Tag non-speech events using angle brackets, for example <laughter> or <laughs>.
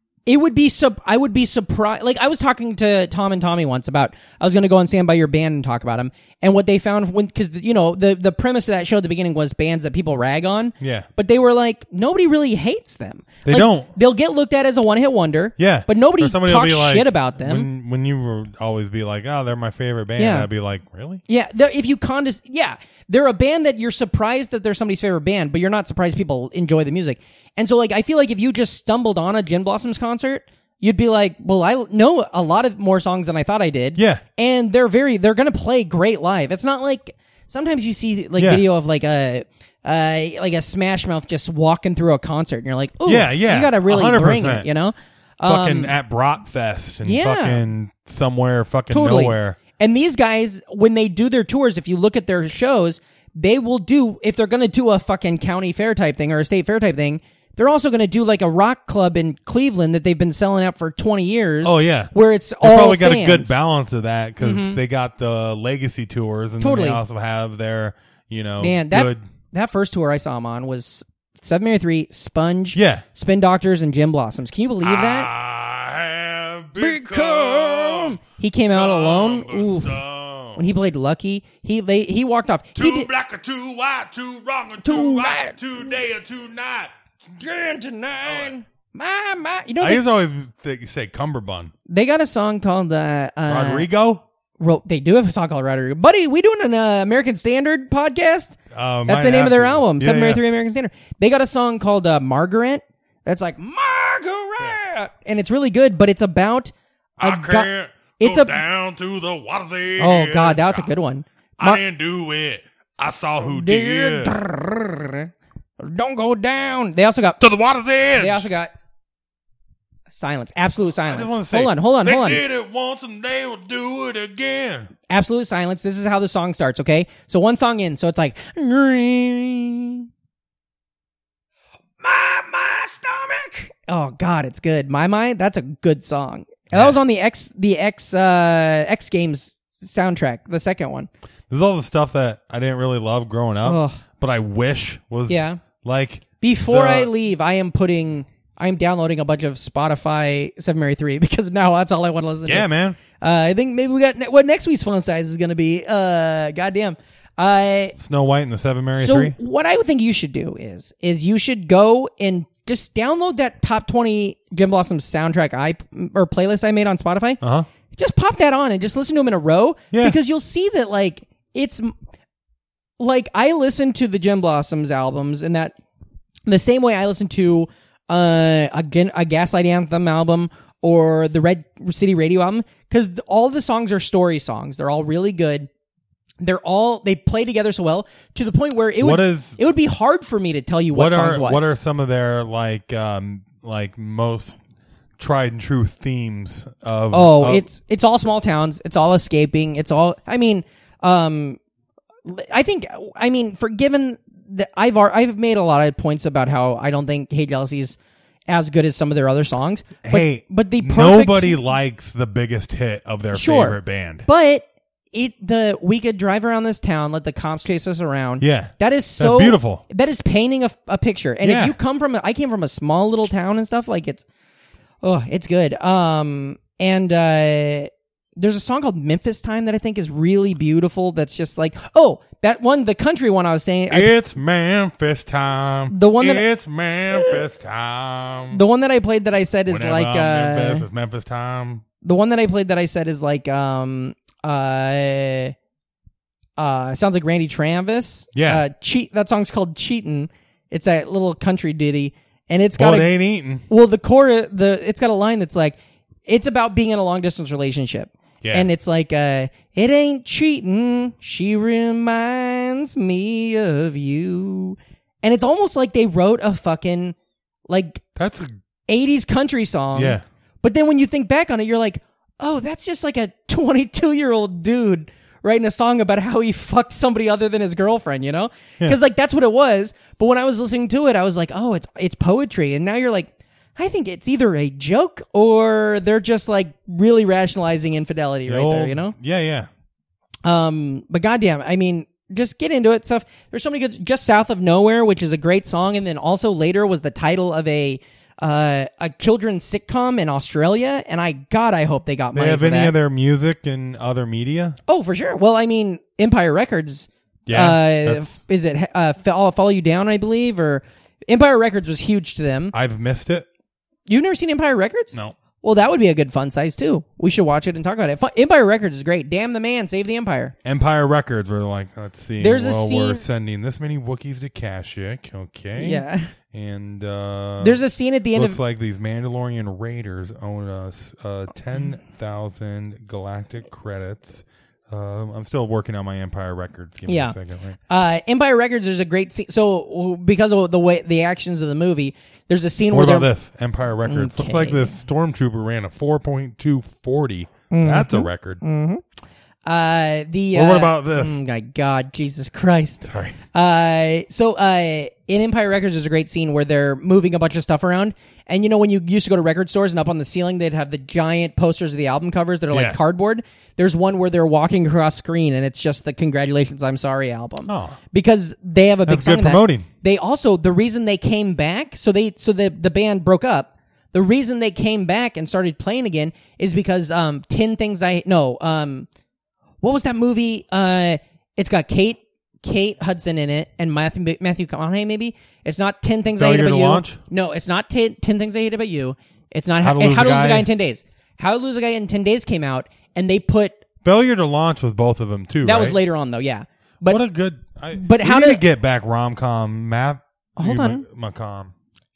it would be sub I would be surprised like I was talking to Tom and Tommy once about I was going to go on stand by your band and talk about them and what they found when cuz you know the the premise of that show at the beginning was bands that people rag on Yeah. but they were like nobody really hates them They Like, don't. they'll get looked at as a one hit wonder Yeah, but nobody Or talks somebody will be like- shit about them When, when you were always be like, "Oh, they're my favorite band," Yeah. I'd be like, "Really?" Yeah, they're- if you condes, yeah, they're a band that you're surprised that they're somebody's favorite band, but you're not surprised people enjoy the music. And so, like, I feel like if you just stumbled on a Gin Blossoms concert, you'd be like, "Well, I know a lot of more songs than I thought I did." Yeah. and they're very, they're gonna play great live. It's not like sometimes you see like Yeah. video of like a. Uh, like a Smash Mouth just walking through a concert, and you're like, "Ooh, Yeah, yeah, you got to really bring it," 100%. you know. fucking at Brotfest and Um, yeah. fucking somewhere fucking totally. nowhere. And these guys, when they do their tours, if you look at their shows, they will do if they're going to do a fucking county fair type thing or a state fair type thing. They're also going to do like a rock club in Cleveland that they've been selling out for twenty years. Oh yeah, where it's They all probably got a fans. Mm-hmm. good balance of that because they got the legacy tours and then Totally. they also have their you know Man, that good that first tour I saw him on was Seven Mary Three, Sponge, yeah. Ah, Spin Doctors, and Jim Blossoms. Can you believe that? I have Become He came out alone. Ooh. Ooh. When he played Lucky, he they, he walked off. He Too did- black or too white, too wrong or too, Too right, right. too day or too night. Again tonight. My my, you know I they, used to always think, say cummerbund. they got a song called uh, uh, Rodrigo. Ro- they do have a song called Rodrigo. Buddy, we doing an uh, American Standard podcast? Uh, That's might the name have of their to. album, Yeah, Seven Mary yeah. Three American Standard. They got a song called uh, Margaret. That's like Margaret, and it's really good, but it's about a I gu- can't It's go a down to the water's edge. oh god, that's a good one. I didn't do it. I saw who did. To Dear- Don't go down. They also got. the water's edge. They also got silence. Absolute I silence. just want to say, hold on, hold on, they hold on. did it once and they will do it again. absolute silence. This is how the song starts, okay? So one song in, so it's like oh, my my stomach. Oh god, it's good. My my, that's a good song. And that was on the X the X uh X Games soundtrack, the second one. This is all the stuff that I didn't really love growing up, Ugh. but I wish was Yeah. like Before The- I leave, I am putting I am downloading a bunch of Spotify Seven Mary Three <laughs> because now that's all I want to listen to. yeah, man. Uh, I think maybe we got ne- what next week's fun size is going to be. Uh, goddamn. Uh, Snow White and the Seven Mary so Three. what I would think you should do is is you should go and just download that top twenty Jim Blossom soundtrack I or playlist I made on Spotify. Uh huh. Just pop that on and just listen to them in a row. Yeah. Because you'll see that like it's m- like I listen to the Jim Blossoms albums in that the same way I listen to uh, a, Gin- a Gaslight Anthem album or the Red City Radio album because all the songs are story songs. They're all really good. They're all they play together so well to the point where it would What is- it would be hard for me to tell you what, What songs are what. what are some of their like um like most tried and true themes of? Oh, of- it's it's all small towns. It's all escaping. It's all. I mean, um, I think. I mean, for given that I've al- I've made a lot of points about how I don't think Hey Jealousy's as good as some of their other songs. But, hey, but the perfect, nobody likes the biggest hit of their Sure. favorite band. But it the we could drive around this town, let the cops chase us around. Yeah. that is so beautiful. That is painting a, a picture. And Yeah. if you come from, a, I came from a small little town and stuff like it's, oh, it's good. Um, and uh, there's a song called Memphis Time that I think is really beautiful. That's just like oh that one, the country one I was saying. I- it's Memphis time. The one that- it's Memphis time. the one that I played that I said is Whenever like I'm uh, Memphis, it's Memphis time. the one that I played that I said is like um uh uh sounds like Randy Travis. Yeah. Uh cheat that song's called Cheatin'. It's that little country ditty and it's got Well, it a, ain't eating. well the core the it's got a line that's like it's about being in a long distance relationship. Yeah. And it's like uh it ain't cheating. She reminds me of you. and it's almost like they wrote a fucking like That's a 80s country song. Yeah. But then when you think back on it, you're like, oh, that's just like a 22 year old dude writing a song about how he fucked somebody other than his girlfriend, you know? Because like that's what it was. But when I was listening to it, I was like, oh, it's it's poetry. And now you're like, I think it's either a joke or they're just like really rationalizing infidelity right there, old- you know? Yeah, yeah. Um, but goddamn, I mean, just get into it. Stuff. There's so many good. Just south of nowhere, which is a great song, and then also later was the title of a uh, a children's sitcom in Australia. And I God, I hope they got They money have for any that. of their music and other media? oh, for sure. Well, I mean, Empire Records. Yeah, Uh, that's- is it uh, F- I'll follow you down? I believe or. Empire Records was huge to them. I've missed it. You've never seen Empire Records? Uh, No. Well, that would be a good fun size too. We should watch it and talk about it. Fu- Empire Records is great. Damn the man, save the empire. Empire Records were like, let's see. There's a well, we're scene- sending this many Wookiees to Kashyyyk, okay? Yeah. And uh, There's a scene at the end looks of like these Mandalorian raiders own us uh, ten thousand galactic credits. Um, I'm still working on my Empire Records. Give me Yeah. a second. Right? Uh, Empire Records, there's a great scene. So because of the way the actions of the movie, there's a scene What where about they're- this Empire Records? Looks like Okay. this stormtrooper ran a 4.240. That's a Mm-hmm. record. Uh, the Or what uh, about this? Oh my God, Jesus Christ! Sorry. Uh, so uh, in Empire Records, there's a great scene where they're moving a bunch of stuff around, and you know when you used to go to record stores and up on the ceiling they'd have the giant posters of the album covers that are Yeah. like cardboard. There's one where they're walking across screen, and it's just the "Congratulations, I'm Sorry" album. Oh. because they have a big That's song good in that. promoting. They also the reason they came back, so they so the the band broke up. The reason they came back and started playing again is because um Ten Things I No, um what was that movie? Uh it's got Kate Kate Hudson in it and Matthew Matthew McConaughey maybe. It's not Ten Things I Hate Failure About to You. Launch? No, it's not 10, 10 Things I Hate About You. It's not How to Lose How a to Lose a Guy. Guy in Ten Days. How to Lose a Guy in Ten Days came out and they put Failure to launch with both of them too. that right? was later on though, yeah. But what a good. I, but we how need did- to get back rom com math? Hold on. Macom.